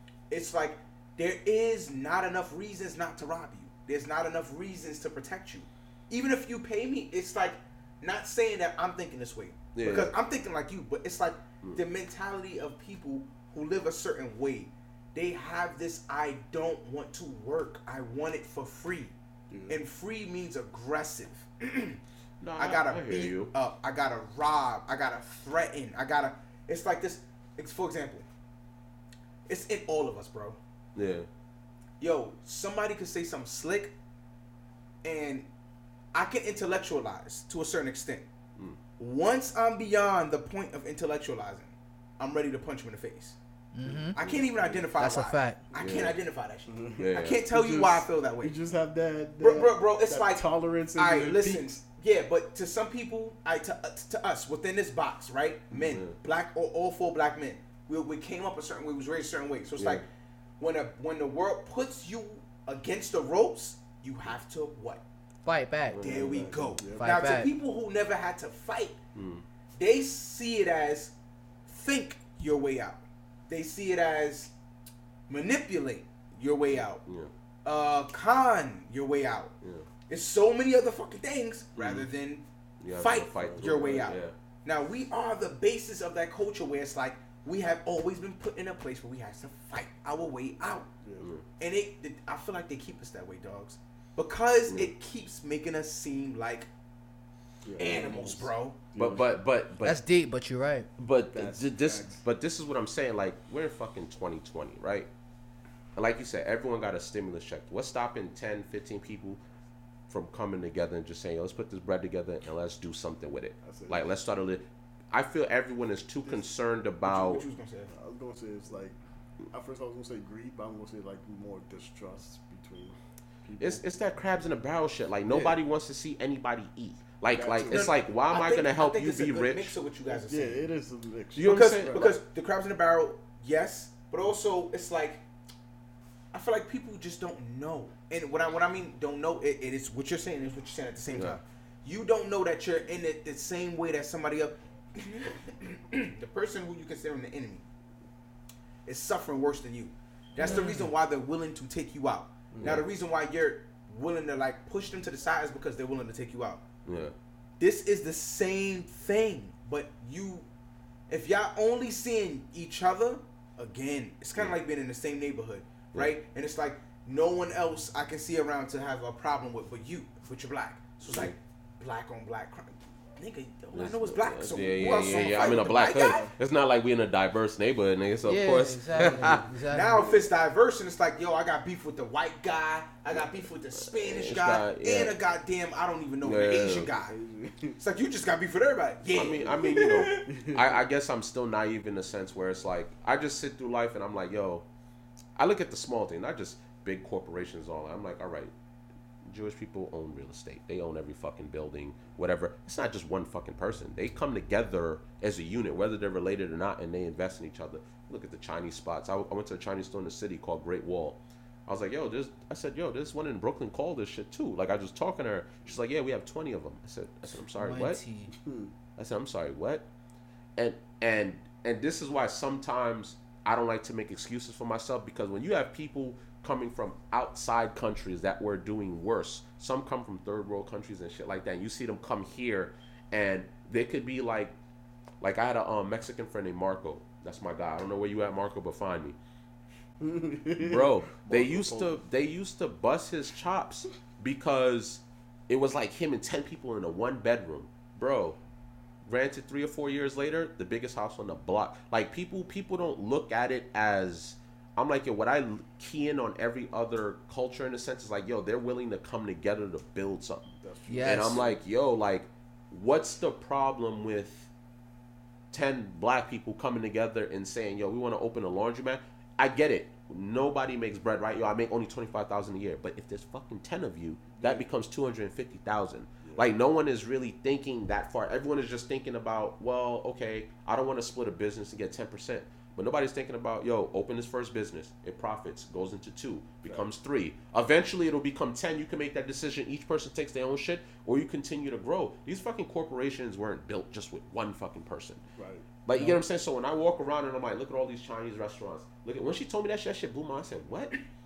it's like there is not enough reasons not to rob you. There's not enough reasons to protect you. Even if you pay me, it's like not saying that I'm thinking this way Yeah. because I'm thinking like you, but it's like hmm. the mentality of people who live a certain way. They have this I don't want to work. I want it for free. Hmm. And free means aggressive. No, I gotta I beat you. up. I gotta rob. I gotta threaten. I gotta. It's like this. It's, for example, it's in all of us, bro. Yeah. Yo, somebody could say something slick, and I can intellectualize to a certain extent. Mm. Once I'm beyond the point of intellectualizing, I'm ready to punch him in the face. I can't even identify. That's a fact. I Yeah. can't identify that shit. Yeah. I can't tell you just- why I feel that way. You just have that, Bro, that- bro, bro, it's that like tolerance. I and listen. peaks. Yeah, but to some people, I to, uh, to us within this box, right? Men, Yeah. black, or all four black men. We, we came up a certain way. We was raised a certain way. So it's Yeah. like when a when the world puts you against the ropes, you have to what? Fight back. There we go. Yeah. Fight now back. to people who never had to fight, Mm. they see it as think your way out. They see it as manipulate your way out. Yeah. Uh, con your way out. Yeah. So many other fucking things rather mm-hmm. than You fight, fight your way out. yeah. Now we are the basis of that culture where it's like we have always been put in a place where we have to fight our way out, and it, it- I feel like they keep us that way, dogs, because it keeps making us seem like animals, bro. But but but but That's deep, but you're right. But That's th- this, facts. but this is what I'm saying. Like we're in fucking 2020, right? And like you said, everyone got a stimulus check. What's stopping 10, 15 people from coming together and just saying, "Let's put this bread together and let's do something with it." That's it. Like let's start a. Li- I feel everyone is too concerned What about. you was gonna say? I was gonna say it's like at first I was gonna say greed, but I'm gonna say like more distrust between people. It's it's that crabs in a barrel shit. Like nobody wants to see anybody eat. Like Got like to. it's like why am I, think- gonna help think you it's a be good rich? Mix of what you guys are yeah, it is a mix. You know what I'm because saying? because the crabs in the barrel, yes, but also it's like I feel like people just don't know. And what I what I mean don't know it, it is what you're saying is what you're saying at the same Yeah. time. You don't know that you're in it the same way that somebody else the person who you consider the enemy is suffering worse than you. That's the reason why they're willing to take you out. Now the reason why you're willing to like push them to the side is because they're willing to take you out yeah. this is the same thing but you if y'all only seeing each other again it's kind of like being in the same neighborhood right and it's like no one else i can see around to have a problem with but you but you're black so it's like black on black crime nigga, all I know is black. So yeah, yeah, yeah, yeah. I'm in a black hood. guy? It's not like we in a diverse neighborhood, nigga. So yeah, of course, exactly. exactly. Now if it's diverse and it's like, yo, I got beef with the white guy, I got beef with the Spanish Spanish guy, guy, yeah. and a goddamn I don't even know Yeah. the Asian guy. It's like you just got beef with everybody. Yeah. I mean, I mean, you know, I, I guess I'm still naive in the sense where it's like I just sit through life and I'm like, yo, I look at the small thing, not just big corporations. All I'm like, all right, Jewish people own real estate. They own every fucking building, whatever. It's not just one fucking person. They come together as a unit, whether they're related or not, and they invest in each other. Look at the Chinese spots. I, I went to a Chinese store in the city called Great Wall. I was like, yo, this. I said, yo, this one in Brooklyn called this shit too. Like I was talking to her. She's like, yeah, we have 20 of them. I said, I said, I'm sorry, what? I said, I'm sorry, what? And and and this is why sometimes I don't like to make excuses for myself because when you have people coming from outside countries that were doing worse, some come from third world countries and shit like that, and you see them come here and they could be like like I had a um, Mexican friend named Marco. That's my guy. I don't know where you at, Marco, but find me. Bro, they used to they used to bust his chops because it was like him and ten people in a one bedroom. Bro, granted three or four years later, the biggest house on the block. Like people people don't look at it as I'm like, yo, what I key in on every other culture in a sense is like, yo, they're willing to come together to build something. Yes. And I'm like, yo, like, what's the problem with 10 black people coming together and saying, yo, we want to open a laundromat? I get it. Nobody makes bread, right? Yo, I make only 25000 a year. But if there's fucking 10 of you, that becomes 250000 Like, no one is really thinking that far. Everyone is just thinking about, well, okay, I don't want to split a business and get 10%. But nobody's thinking about, yo, open this first business. It profits, goes into two, becomes three. Eventually, it'll become 10. You can make that decision. Each person takes their own shit, or you continue to grow. These fucking corporations weren't built just with one fucking person. Right. Like, you get what I'm saying? So when I walk around and I'm like, look at all these Chinese restaurants. Look at when she told me that shit, that shit blew my mind. I said, what?